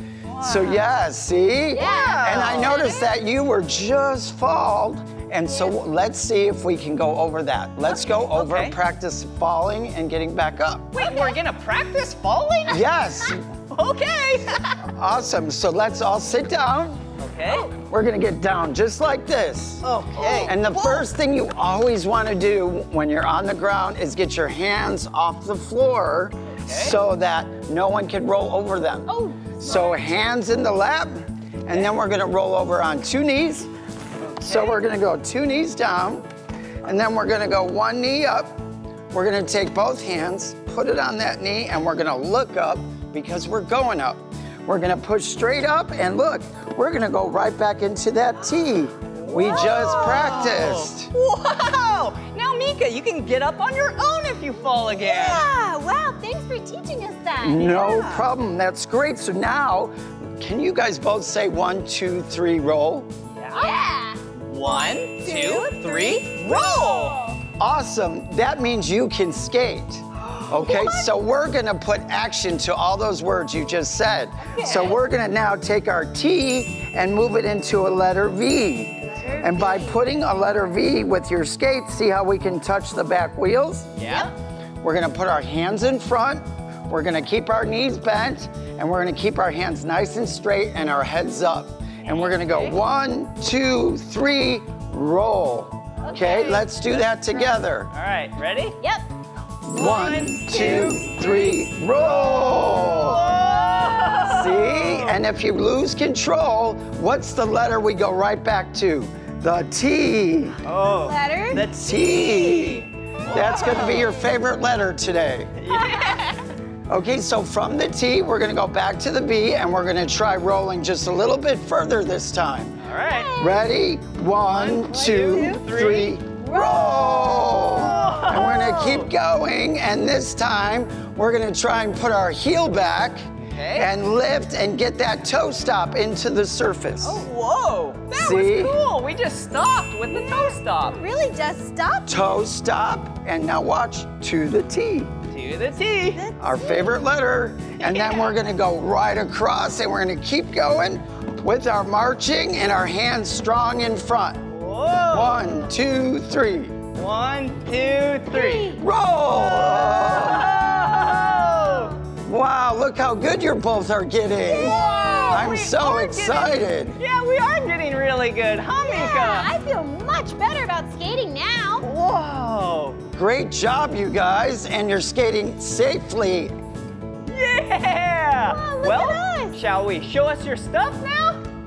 So yeah, see? Yeah. And I noticed that you were just falled. And so let's see if we can go over that. Let's go over okay. practice falling and getting back up. Wait, we're gonna practice falling? Yes, Okay. awesome. So let's all sit down. Okay. Oh. We're gonna get down just like this. Okay. And the first thing you always wanna do when you're on the ground is get your hands off the floor so that no one can roll over them. Oh, So hands in the lap And then we're gonna roll over on two knees. Okay. So we're gonna go two knees down, and then we're gonna go one knee up. We're gonna take both hands, put it on that knee, and we're gonna look up because we're going up. We're gonna push straight up, and look, we're gonna go right back into that T. We just practiced. Wow! Now, Meekah, you can get up on your own if you fall again. Yeah, wow, thanks for teaching us that. No problem, that's great. So now, can you guys both say one, two, three, roll? Yeah. One, two, three, roll! Awesome. That means you can skate. Okay, so we're gonna put action to all those words you just said. So we're gonna now take our T and move it into a letter V. And by putting a letter V with your skate, see how we can touch the back wheels? Yeah. We're gonna put our hands in front, we're gonna keep our knees bent, and we're gonna keep our hands nice and straight and our heads up. And we're gonna go one, two, three, roll. Okay, Okay. let's do that together. All right, ready? Yep. One, two, three, roll. See? And if you lose control, what's the letter we go right back to? The T. Oh. Letter The T. That's going to be your favorite letter today. Okay, so from the T, we're going to go back to the B and we're going to try rolling just a little bit further this time. All right. Ready? One, two, three, roll. And we're gonna keep going, and this time we're gonna try and put our heel back Okay. and lift and get that toe stop into the surface. Oh, whoa. That See? was cool. We just stopped with the toe stop. really just stopped. Toe stop, and now watch to the T, To the T. our favorite letter. And then we're gonna go right across, and we're gonna keep going with our marching and our hands strong in front. Whoa. One, two, three. One, two, three. Roll! Oh! Wow, look how good you both are getting. Whoa, I'm so are getting- excited. yeah, we are getting really good, huh, Yeah, Meekah? I feel much better about skating now. Whoa! Great job, you guys, and you're skating safely. Yeah! Wow, look well, at us. shall we show us your stuff now?